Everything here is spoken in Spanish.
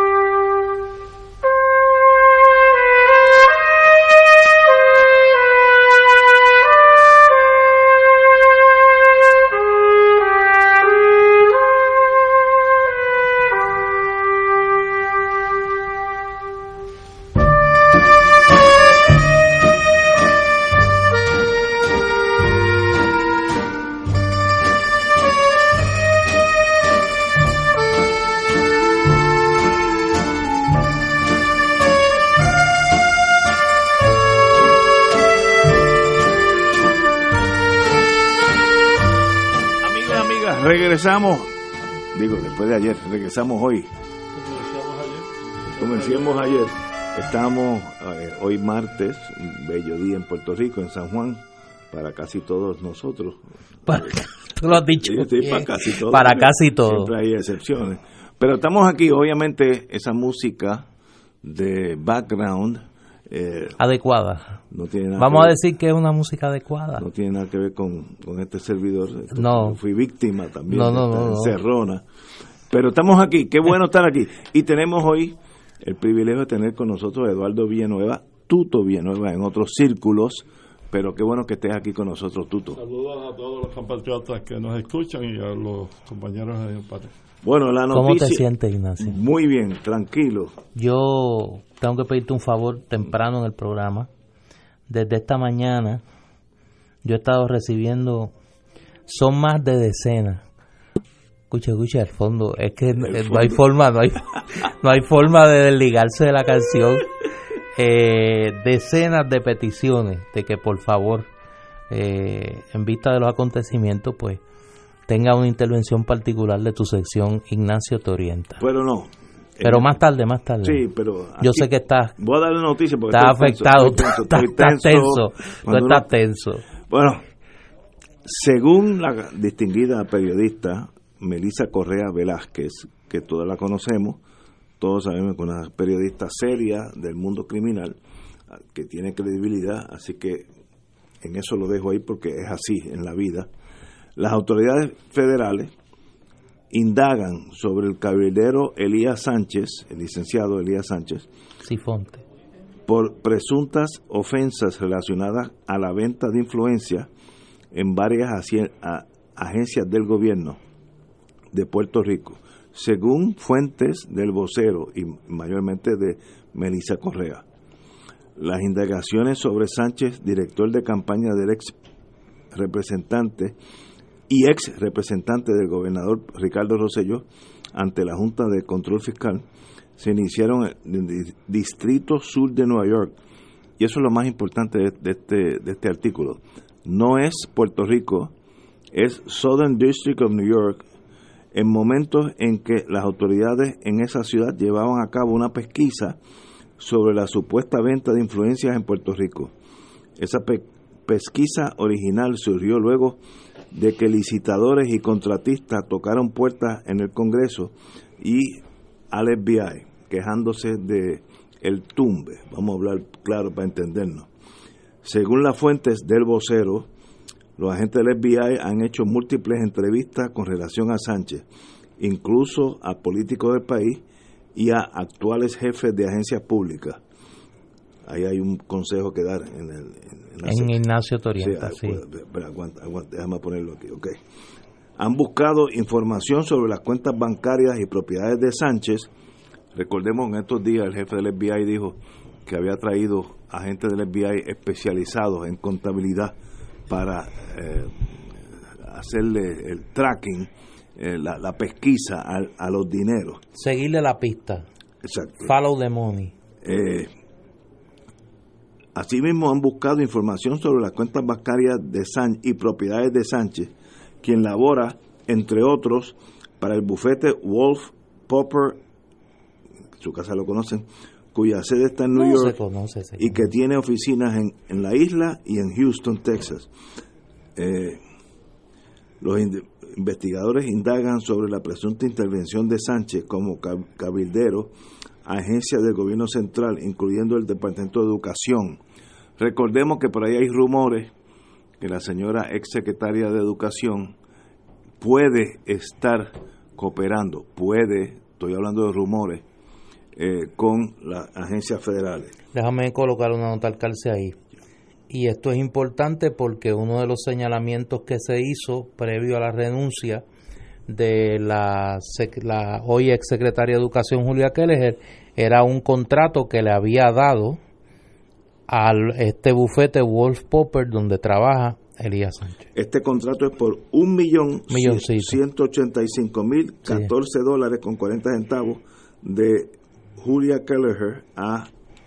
Regresamos. Digo, después de ayer, regresamos hoy. Como decíamos ayer, estamos eh, hoy martes, un bello día en Puerto Rico, en San Juan, para casi todos nosotros. Para- tú lo has dicho. Sí, sí, bien. para casi todos. Para casi todo. Siempre hay excepciones. Pero estamos aquí, obviamente, esa música de background eh, Adecuada. no tiene nada Vamos a ver- decir que es una música adecuada. no tiene nada que ver con, con este servidor. Esto- No. Fui víctima también No, de no, esta no, no. encerrona. Pero estamos aquí, qué bueno estar aquí. Y tenemos hoy el privilegio de tener con nosotros a Eduardo Villanueva, Tuto Villanueva en otros círculos, pero qué bueno que estés aquí con nosotros, Tuto. Saludos a todos los compatriotas que nos escuchan y a los compañeros de empate. Bueno, la ¿Cómo noticia... te sientes, Ignacio? Muy bien, tranquilo. Yo tengo que pedirte un favor temprano en el programa. Desde esta mañana yo he estado recibiendo, son más de decenas. Escucha, escucha, al fondo, es que no, no hay forma, no hay, no hay forma de desligarse de la canción. Eh, decenas de peticiones de que por favor, eh, en vista de los acontecimientos, pues tenga una intervención particular de tu sección, Ignacio te orienta. Pero no. Pero Eh, más tarde, más tarde. Sí, pero... Yo sé que estás, Voy a darle noticia porque estás afectado, estás, tenso, tú estás tenso. Bueno, según la distinguida periodista Melissa Correa Velázquez, que todos la conocemos, todos sabemos que es una periodista seria del mundo criminal, que tiene credibilidad, así que en eso lo dejo ahí porque es así en la vida. Las autoridades federales indagan sobre el cabildero Elías Sánchez, el licenciado Elías Sánchez, Sifonte. por presuntas ofensas relacionadas a la venta de influencia en varias agencias del gobierno de Puerto Rico, según fuentes del vocero y mayormente de Melissa Correa. Las indagaciones sobre Sánchez, director de campaña del ex representante y ex representante del gobernador Ricardo Rosselló ante la Junta de Control Fiscal se iniciaron en el di- Distrito Sur de Nueva York. Y eso es lo más importante de, este, de este artículo. No es Puerto Rico, es Southern District of New York, en momentos en que las autoridades en esa ciudad llevaban a cabo una pesquisa sobre la supuesta venta de influencias en Puerto Rico. Esa pe- pesquisa original surgió luego de que licitadores y contratistas tocaron puertas en el Congreso y al FBI, quejándose de el tumbe. Vamos a hablar claro para entendernos. Según las fuentes del vocero, los agentes del FBI han hecho múltiples entrevistas con relación a Sánchez, incluso a políticos del país y a actuales jefes de agencias públicas. Ahí hay un consejo que dar en, el, en la En. Ignacio te orienta, Sí, sí. espera, aguanta, aguanta, déjame ponerlo aquí, ok. Han buscado información sobre las cuentas bancarias y propiedades de Sánchez. Recordemos en estos días el jefe del FBI dijo que había traído agentes del FBI especializados en contabilidad para eh, hacerle el tracking, eh, la, pesquisa a, los dineros. Seguirle la pista. Exacto. Follow the money. Eh, asimismo, han buscado información sobre las cuentas bancarias de Sánchez y propiedades de Sánchez, quien labora, entre otros, para el bufete Wolf Popper, su casa lo conocen, cuya sede está en New York y que tiene oficinas en, en, la isla y en Houston, Texas. Eh, los investigadores indagan sobre la presunta intervención de Sánchez como cabildero agencias del gobierno central, incluyendo el Departamento de Educación. Recordemos que por ahí hay rumores que la señora ex secretaria de Educación puede estar cooperando, puede, estoy hablando de rumores, eh, con las agencias federales. Déjame colocar una nota al calce ahí. Y esto es importante porque uno de los señalamientos que se hizo previo a la renuncia de la, la hoy ex secretaria de Educación Julia Kelleher era un contrato que le había dado a este bufete Wolf Popper donde trabaja Elías Sánchez. Este contrato es por un millón ciento ochenta y cinco mil catorce dólares con 40 centavos de Julia Kelleher a